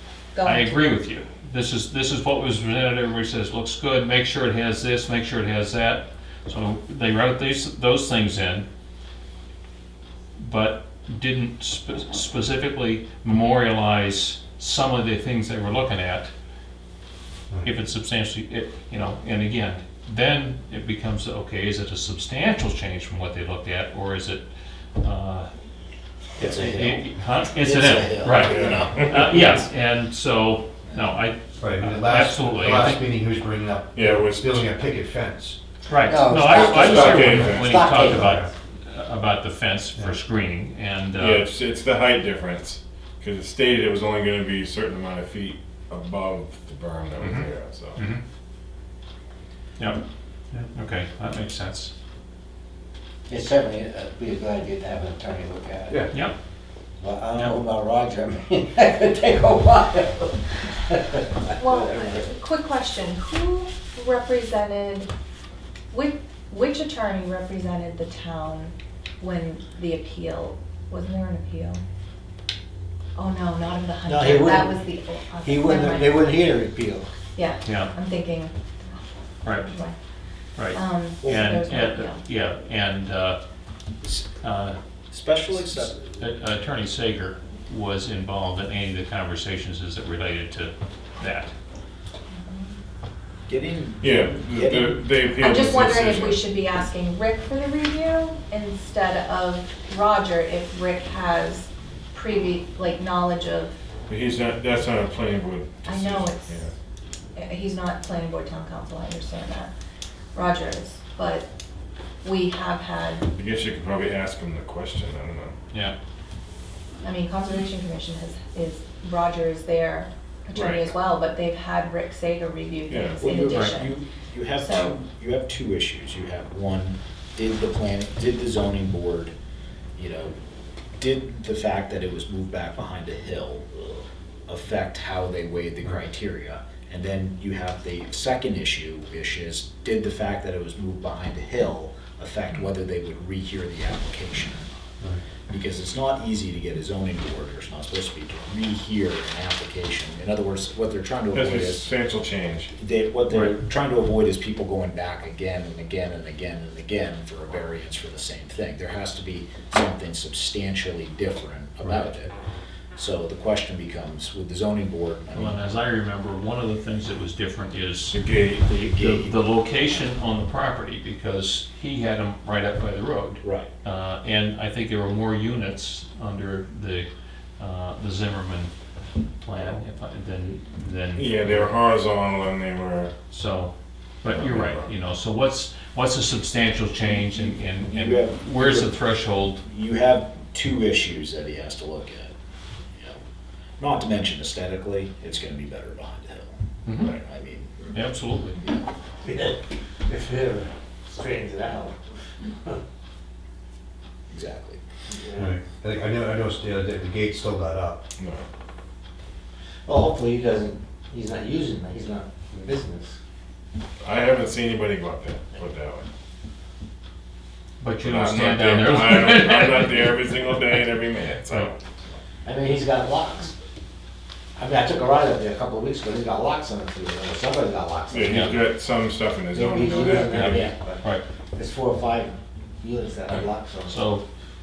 Go I on. agree with you. This is, this is what was presented, everybody says, looks good, make sure it has this, make sure it has that. So they wrote these, those things in, but didn't spe- specifically memorialize some of the things they were looking at. Hmm. If it's substantially, it- you know, and again, then it becomes, okay, is it a substantial change from what they looked at, or is it, uh, It's a hill. it- huh? a incidental, hill, right? you know. Uh, yes, and so, no, I, Right, the last, the absolutely, I last think, meeting, he was bringing up Uh, Yeah, it was, building a picket fence. right, No, no, I, I was there stockade when, fence. when he talked Stockade. about, about the fence for screening, and, yeah, uh, it's, it's the height difference, because it stated it was only gonna be a certain amount of feet above the berm that was Mm-hmm. there, so. yeah, okay, that makes sense, It certainly uh, be a good idea to have an attorney look at it. Yeah. yeah, But I don't know about Roger, I mean, that could take a while. Well, uh, quick question, who represented, which, which attorney represented the town when the appeal, wasn't there an appeal? Oh, no, not of the No, he Hunter, that was wouldn't. the. oh, uh, He wouldn't, never they mind. wouldn't hear the appeal. Yeah, yeah, I'm thinking, right, what, right. um, so And, there's no and, appeal. yeah, and, uh, uh, Special exception. Attorney Sager was involved in any of the conversations as it related to that. Getting, Yeah, the- the- they appealed I'm this just wondering if decision. we should be asking Rick for the review instead of Roger, if Rick has previous, like, knowledge of But he's not, that's not a planning board I know decision, it's- Uh, He's not planning board town council, I understand that. Roger is, but we have had, yeah. I guess you could probably ask him the question, I don't know. Yeah, I mean, Conservation Commission has, is, Roger is their attorney as Right. well, but they've had Rick Sager review Yeah. things well, in you, addition. you, you have So- two, you have two issues. You have one, did the planning, did the zoning board, you know, did the fact that it was moved back behind a hill affect how they weighed the criteria? And then you have the second issue, which is, did the fact that it was moved behind a hill affect whether they would rehear the application? because it's not easy to get a zoning board, or it's not supposed to be, to rehear an application. In other words, what they're trying to Oh, That's avoid a is, substantial change. they, what they're trying to avoid is people going back again and again and again and again for a variance for the same thing. There has to be something substantially different about it. So the question becomes, with the zoning board, I well, and mean, as I remember, one of the things that was different is The gate, the, the- the location on the property, because he had them right up by the road. right, Uh, and I think there were more units under the, uh, the Zimmerman plan if I- than, than, yeah, they were horizontal and they were, so. But you're right, you know, so what's, what's a substantial change and, and, You and have- where's the threshold? you have two issues that he has to look at. you know. Not to mention aesthetically, it's gonna be better behind the hill. Mm-hmm. Right, I mean, Absolutely. If it ever straightens it out. exactly. Right. I think, I know, I noticed the other day, the gate still got up. no. Well, hopefully he doesn't, he's not using that, he's not in business. I haven't seen anybody go up there, put it that way. But you I'm don't not stand down there. I'm I'm not there every single day and every minute, so. I mean, he's got locks. I mean, I took a ride up there a couple of weeks ago, he's got locks on it, too, or somebody's got locks on Yeah, it. he's got some stuff in his own. He's using that, Yeah. yeah, but Right, There's four or five units that have locks on it. so,